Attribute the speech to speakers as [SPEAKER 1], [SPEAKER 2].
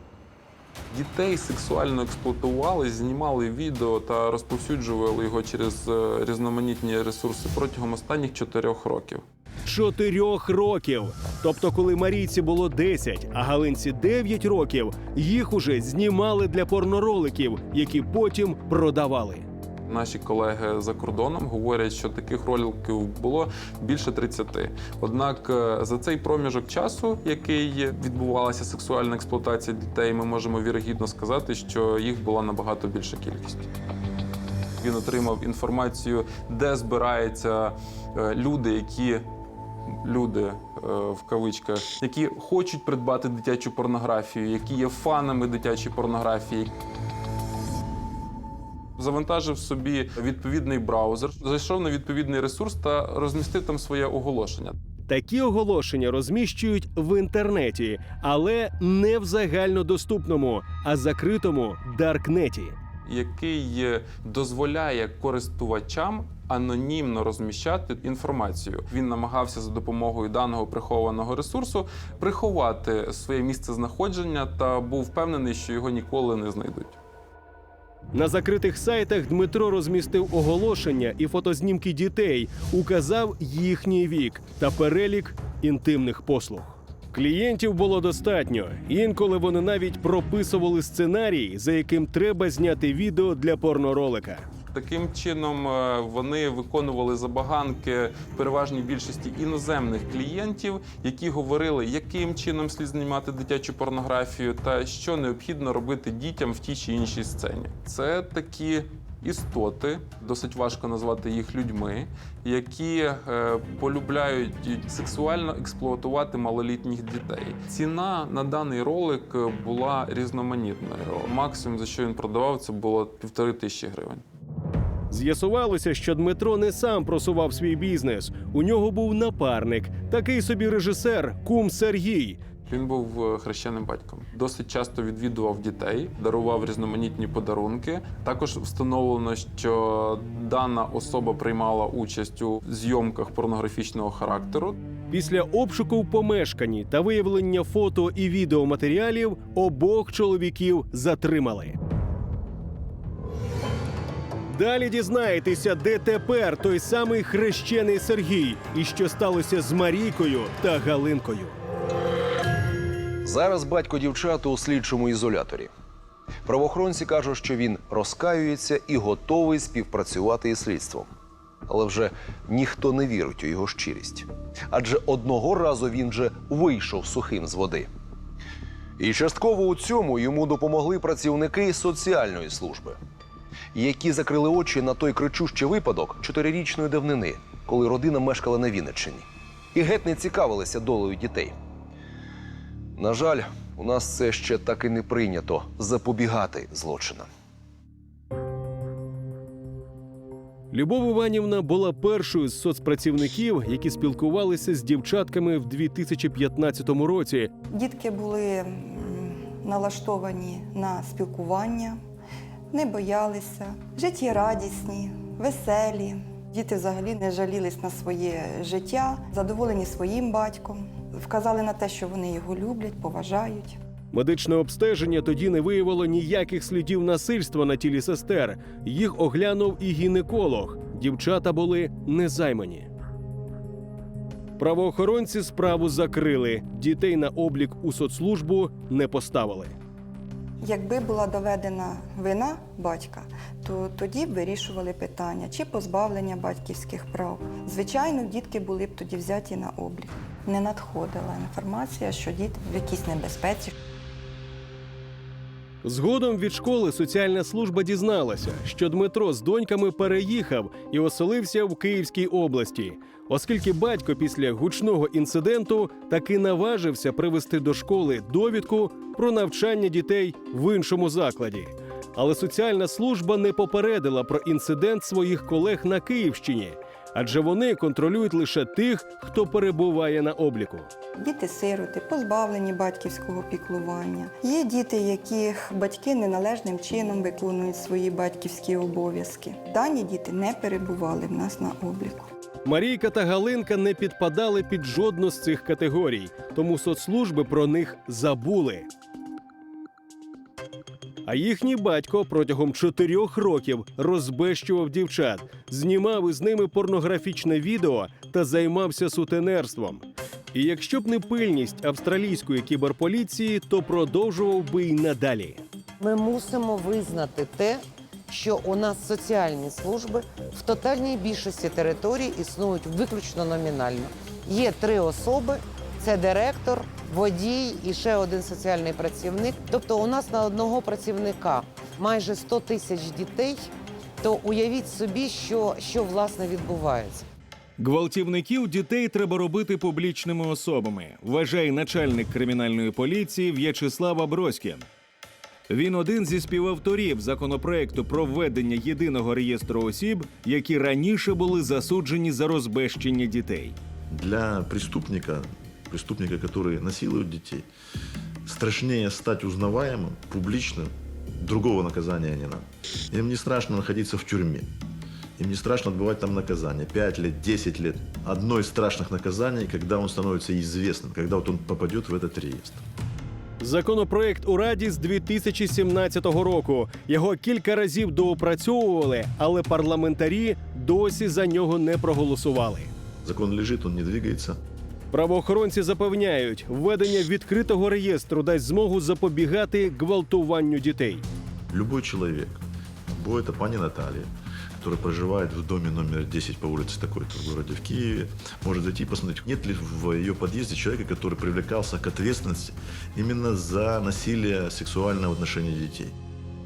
[SPEAKER 1] Дітей сексуально експлуатували, знімали відео та розповсюджували його через е, різноманітні ресурси протягом останніх чотирьох років.
[SPEAKER 2] Чотирьох років. Тобто, коли Марійці було 10, а Галинці 9 років, їх уже знімали для порнороликів, які потім продавали.
[SPEAKER 1] Наші колеги за кордоном говорять, що таких роликів було більше 30. Однак е, за цей проміжок часу, який відбувалася сексуальна експлуатація дітей, ми можемо вірогідно сказати, що їх була набагато більша кількість. Він отримав інформацію, де збираються е, люди, які люди е, в кавичках, які хочуть придбати дитячу порнографію, які є фанами дитячої порнографії. Завантажив собі відповідний браузер, зайшов на відповідний ресурс та розмістив там своє оголошення.
[SPEAKER 2] Такі оголошення розміщують в інтернеті, але не в загальнодоступному, а закритому даркнеті.
[SPEAKER 1] який дозволяє користувачам анонімно розміщати інформацію. Він намагався за допомогою даного прихованого ресурсу приховати своє місце знаходження та був впевнений, що його ніколи не знайдуть.
[SPEAKER 2] На закритих сайтах Дмитро розмістив оголошення і фотознімки дітей, указав їхній вік та перелік інтимних послуг. Клієнтів було достатньо. Інколи вони навіть прописували сценарій, за яким треба зняти відео для порноролика.
[SPEAKER 1] Таким чином е, вони виконували забаганки переважній більшості іноземних клієнтів, які говорили, яким чином слід знімати дитячу порнографію та що необхідно робити дітям в тій чи іншій сцені. Це такі. Істоти досить важко назвати їх людьми, які е, полюбляють сексуально експлуатувати малолітніх дітей. Ціна на даний ролик була різноманітною. Максимум за що він продавав, це було півтори тисячі гривень.
[SPEAKER 2] З'ясувалося, що Дмитро не сам просував свій бізнес. У нього був напарник, такий собі режисер, кум Сергій.
[SPEAKER 1] Він був е, хрещеним батьком. Досить часто відвідував дітей, дарував різноманітні подарунки. Також встановлено, що дана особа приймала участь у зйомках порнографічного характеру.
[SPEAKER 2] Після обшуку в помешканні та виявлення фото і відеоматеріалів обох чоловіків затримали. Далі дізнаєтеся, де тепер той самий хрещений Сергій і що сталося з Марійкою та Галинкою.
[SPEAKER 3] Зараз батько дівчата у слідчому ізоляторі. Правоохоронці кажуть, що він розкаюється і готовий співпрацювати із слідством. Але вже ніхто не вірить у його щирість. Адже одного разу він же вийшов сухим з води. І частково у цьому йому допомогли працівники соціальної служби, які закрили очі на той кричущий випадок чотирирічної давнини, коли родина мешкала на Вінниччині. І геть не цікавилися долею дітей. На жаль, у нас це ще так і не прийнято запобігати злочинам.
[SPEAKER 2] Любов Іванівна була першою з соцпрацівників, які спілкувалися з дівчатками в 2015 році.
[SPEAKER 4] Дітки були налаштовані на спілкування, не боялися, життєрадісні, веселі. Діти взагалі не жалілись на своє життя, задоволені своїм батьком, вказали на те, що вони його люблять, поважають.
[SPEAKER 2] Медичне обстеження тоді не виявило ніяких слідів насильства на тілі сестер. Їх оглянув і гінеколог. Дівчата були незаймані. Правоохоронці справу закрили. Дітей на облік у соцслужбу не поставили.
[SPEAKER 4] Якби була доведена вина батька, то тоді б вирішували питання чи позбавлення батьківських прав. Звичайно, дітки були б тоді взяті на облік. Не надходила інформація, що діти в якійсь небезпеці.
[SPEAKER 2] Згодом від школи соціальна служба дізналася, що Дмитро з доньками переїхав і оселився в Київській області, оскільки батько після гучного інциденту таки наважився привезти до школи довідку про навчання дітей в іншому закладі. Але соціальна служба не попередила про інцидент своїх колег на Київщині, адже вони контролюють лише тих, хто перебуває на обліку.
[SPEAKER 4] Діти-сироти, позбавлені батьківського піклування. Є діти, яких батьки неналежним чином виконують свої батьківські обов'язки. Дані діти не перебували в нас на обліку.
[SPEAKER 2] Марійка та Галинка не підпадали під жодну з цих категорій, тому соцслужби про них забули. А їхній батько протягом чотирьох років розбещував дівчат, знімав із ними порнографічне відео та займався сутенерством. І якщо б не пильність австралійської кіберполіції, то продовжував би й надалі.
[SPEAKER 5] Ми мусимо визнати те, що у нас соціальні служби в тотальній більшості територій існують виключно номінально. Є три особи: це директор, водій і ще один соціальний працівник. Тобто, у нас на одного працівника майже 100 тисяч дітей то уявіть собі, що, що власне відбувається.
[SPEAKER 6] Гвалтівників дітей треба робити публічними особами, вважає начальник кримінальної поліції В'ячеслав Аброськін. Він один зі співавторів законопроекту про введення єдиного реєстру осіб, які раніше були засуджені за розбещення дітей.
[SPEAKER 7] Для преступника, преступника, який насилує дітей, страшніше стати узнаваємим публічно. Другого наказання. не надо. Им не страшно находиться в тюрьме. Им не страшно отбывать там наказание. 5 лет, 10 лет. Одно из страшных наказаний, коли він становиться известным, коли вот он в этот реестр.
[SPEAKER 2] Законопроект у Раді з 2017 року. Його кілька разів доопрацьовували, але парламентарі досі за нього не проголосували.
[SPEAKER 7] Закон лежит, он не двигается.
[SPEAKER 2] Правоохоронці запевняють, введення відкритого реєстру дасть змогу запобігати гвалтуванню дітей.
[SPEAKER 7] Любой человек, будь это пани Наталья, который проживает в доме номер 10 по улице такой-то в городе в Киеве, может зайти и посмотреть, нет ли в ее подъезде человека, который привлекался к ответственности именно за насилие сексуального отношения отношении детей.